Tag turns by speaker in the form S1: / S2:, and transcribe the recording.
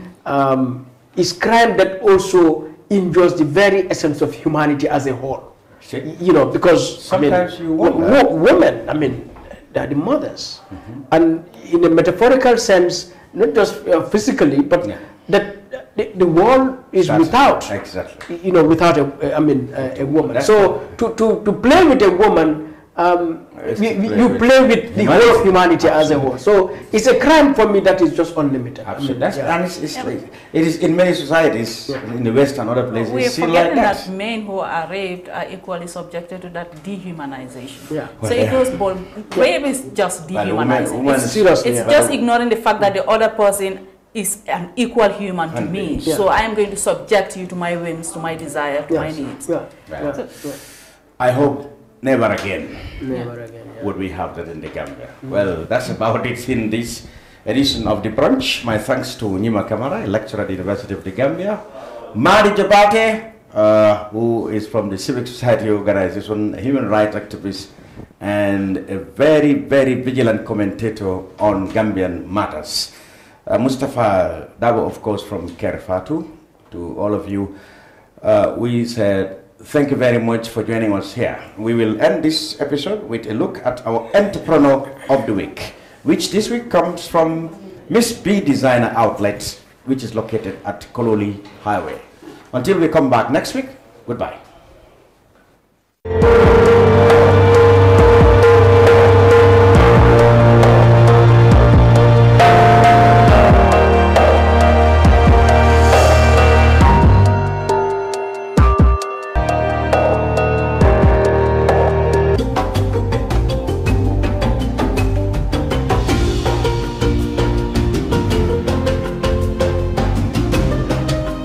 S1: um, is crime that also injures the very essence of humanity as a whole. You know, because
S2: Sometimes
S1: I mean,
S2: you
S1: wo-
S2: wonder.
S1: women, I mean, they are the mothers. And in a metaphorical sense, not just uh, physically, but that the, the world is
S2: That's-
S1: without
S2: Exactly.
S1: you know, without a, I mean, a, a woman. so to, to, to play with a woman um, we, we-
S2: play
S1: you
S2: with
S1: play with the
S2: humanity.
S1: whole of humanity as a whole. So it's a crime for me that is just unlimited. I mean,
S2: Absolutely. That's,
S1: yeah.
S2: and it's, it's like, it is in many societies, in the West and other places,
S3: We're
S2: it's seen like
S3: forgetting
S2: that.
S3: that. men who are raped are equally subjected to that dehumanization.
S1: Yeah.
S3: So it goes both. Rape is just
S2: Well, women-
S3: dehumanizing. it's
S2: Seriously,
S3: it's
S2: yeah.
S3: just ignoring the fact that the other person is an equal human to
S2: And-
S3: me.
S2: yeah.
S3: So I am going to subject you to my whims, to my desire, to my needs.
S1: Yeah.
S2: Right.
S3: So-
S2: I hope never again
S1: Never again.
S2: would we have that in the Gambia. Well, that's about it in this edition of The Brunch. My thanks to Nima Kamara, a lecturer at the University of the Gambia. Madi Jobarteh, uh, who is from the Civic Society Organization, a human rights activist, and a very, very vigilant commentator on Gambian matters. Uh, Mustafa Dabo, of course, from Kerr Fatou. To all of you, uh, we said thank you very much for joining us here. We will end this episode with a look at our entrepreneur of the week, which this week comes from Miss B Designer Outlet, which is located at Kololi Highway. Until we come back next week, goodbye.